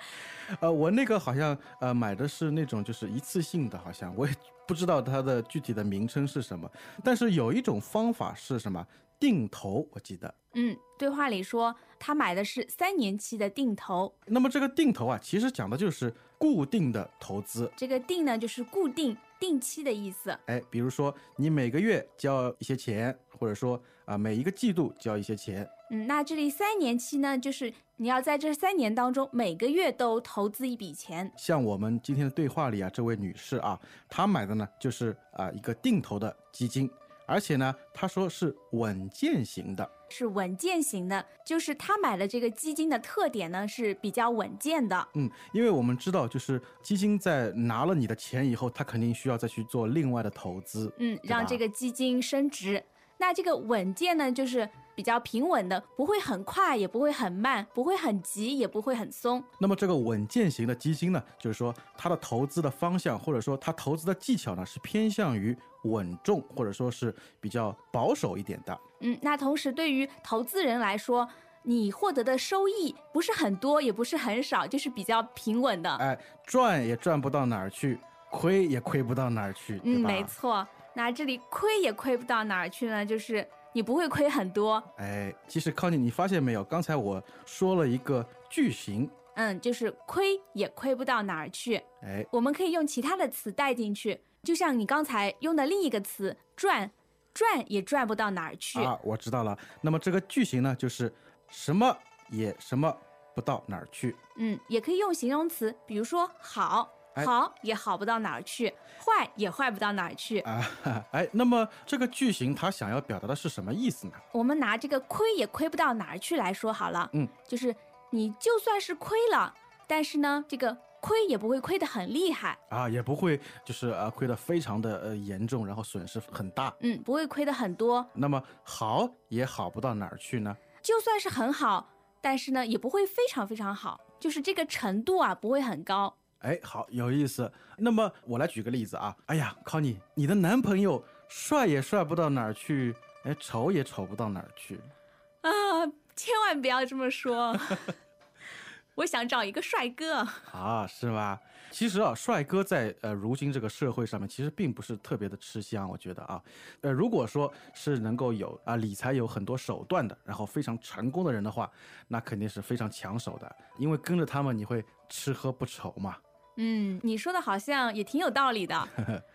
呃，我那个好像呃买的是那种就是一次性的，好像我也不知道它的具体的名称是什么，但是有一种方法是什么定投，我记得。嗯，对话里说他买的是三年期的定投，那么这个定投啊，其实讲的就是固定的投资，这个定呢就是固定、定期的意思。哎，比如说你每个月交一些钱，或者说啊、每一个季度交一些钱，嗯，那这里三年期呢，就是你要在这三年当中每个月都投资一笔钱。像我们今天的对话里啊，这位女士啊，她买的呢就是啊、一个定投的基金，而且呢，她说是稳健型的。是稳健型的，就是他买的这个基金的特点呢是比较稳健的。嗯，因为我们知道，就是基金在拿了你的钱以后，它肯定需要再去做另外的投资。嗯，对让吧这个基金升值。那这个稳健呢，就是比较平稳的，不会很快，也不会很慢，不会很急，也不会很松。那么这个稳健型的基金呢，就是说它的投资的方向或者说它投资的技巧呢，是偏向于稳重或者说是比较保守一点的。嗯，那同时对于投资人来说，你获得的收益不是很多，也不是很少，就是比较平稳的。哎，赚也赚不到哪儿去，亏也亏不到哪儿去，对嗯，吧？没错。那这里亏也亏不到哪儿去呢，就是你不会亏很多。哎，其实康妮，你发现没有？刚才我说了一个句型，嗯，就是亏也亏不到哪儿去。哎，我们可以用其他的词带进去，就像你刚才用的另一个词“赚”，赚也赚不到哪儿去。啊，我知道了。那么这个句型呢，就是什么也什么不到哪儿去。嗯，也可以用形容词，比如说好，哎好也好不到哪儿去，坏也坏不到哪儿去。啊， 哎，那么这个句型它想要表达的是什么意思呢？我们拿这个亏也亏不到哪儿去来说好了，嗯，就是你就算是亏了，但是呢，这个亏也不会亏得很厉害，啊，也不会就是呃亏得非常的呃严重，然后损失很大。嗯，不会亏得很多，那么好也好不到哪儿去呢？就算是很好，但是呢，也不会非常非常好，就是这个程度啊不会很高。哎，好有意思。那么我来举个例子啊。哎呀，康妮，你的男朋友帅也帅不到哪儿去，哎，丑也丑不到哪儿去。啊，千万不要这么说。 我想找一个帅哥。啊，是吧？其实啊，帅哥在呃如今这个社会上面，其实并不是特别的吃香，我觉得啊，呃，如果说是能够有啊、理财有很多手段的，然后非常成功的人的话，那肯定是非常抢手的，因为跟着他们你会吃喝不愁嘛。嗯，你说的好像也挺有道理的。